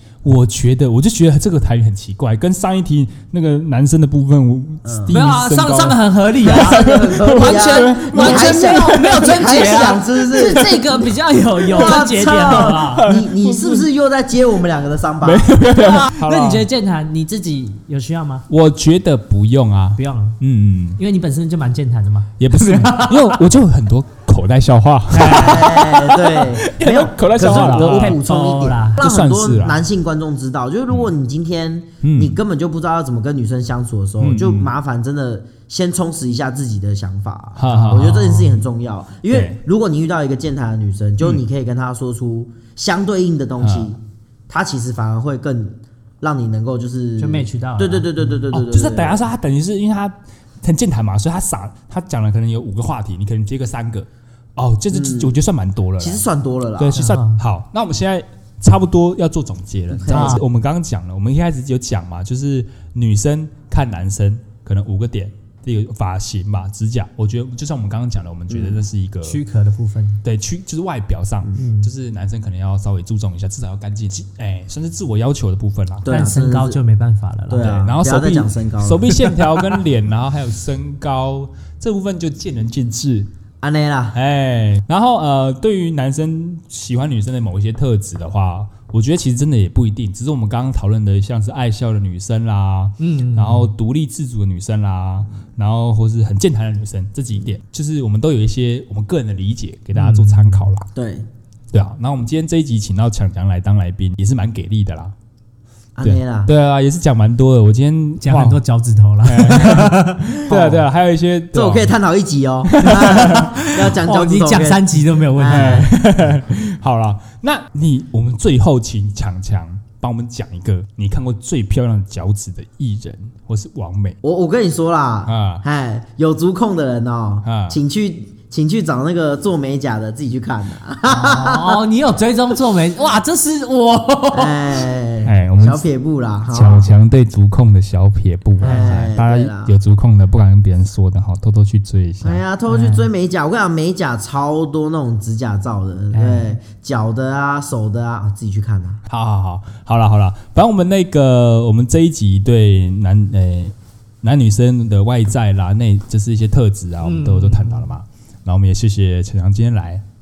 我觉得，我就觉得这个台语很奇怪，跟上一题那个男生的部分，我第一没有啊，身上高上个很合 理啊，合 完理啊全 你完还全没有想没有你贞还洁啊，想是不是是？ 这个比较有有贞洁 点，啊好不好？哇操你你是不是又在接我们两个的伤疤？好啦那你觉得健谈你自己有需要吗？我觉得不用啊不，用了，嗯，因为你本身就蛮健谈的嘛。也不是，因为我就有很多口袋笑话，哎，对，没 有口袋可是笑话啦我我啊补充一太多啦点，让这算很是啊多啦男性观众知道，就是如果你今天你根本就不知道要怎么跟女生相处的时候，嗯就麻烦真的先充实一下自己的想法啊好好。我觉得这件事情很重要，因为对如果你遇到一个健谈的女生，就你可以跟她说出相对应的东西嗯，她其实反而会更让你能够就是就 match 到了嗯对对对对对对对哦，对，就是等对下说他等于是因为他很健谈嘛，所以他傻，他讲了可能有五个话题，你可能接个三个，哦，这这这我觉得算蛮多了啦，其实算多了啦。对，是算嗯好。那我们现在差不多要做总结了。这样子好，我们刚刚讲了，我们一开始有讲嘛，就是女生看男生可能五个点，例如发型吧、指甲，我觉得就像我们刚刚讲的，我们觉得这是一个嗯躯壳的部分，对，去就是外表上，就是男生可能要稍微注重一下，至少要干净，其哎，算是自我要求的部分啦。对啊但身高就没办法了啦。对啊然后不要手再臂讲身高了 手臂线条跟脸，然后还有身高这部分就见仁见智。安内啦，哎，然后呃，对于男生喜欢女生的某一些特质的话，我觉得其实真的也不一定，只是我们刚刚讨论的，像是爱笑的女生啦，嗯，然后独立自主的女生啦，然后或是很健谈的女生，这几点就是我们都有一些我们个人的理解给大家做参考啦。对，对啊，那我们今天这一集请到强强来当来宾，也是蛮给力的啦。安对内啦，对啊，也是讲蛮多的。我今天讲很多，脚趾头啦。哇对啊对啊，还有一些这我可对以啊探讨一集哦， 要讲 哦，讲你讲三集都没有问题。哎好啦，那你我们最后请强强帮我们讲一个你看过最漂亮的脚趾的艺人或是王美我我跟你说啦啊，哎、有足控的人哦、啊请去请去找那个做美甲的自己去看啊，哦，你有追踪做没？哇，这是我 哎、哎我们小撇步啦，小哈，强对足控的小撇步，哎哎大对家啦有足控的不敢跟别人说的哈，偷偷去追一下哎。呀，偷偷去追美甲，我跟你讲，美甲超多那种指甲照的，对，脚的啊，手的啊，啊自己去看啊。好好好，好了好了，反正我们那个我们这一集对男诶、男女生的外在啦，内就是一些特质啊，我们都、都探讨了嘛。然后我们也谢谢陈强今天来，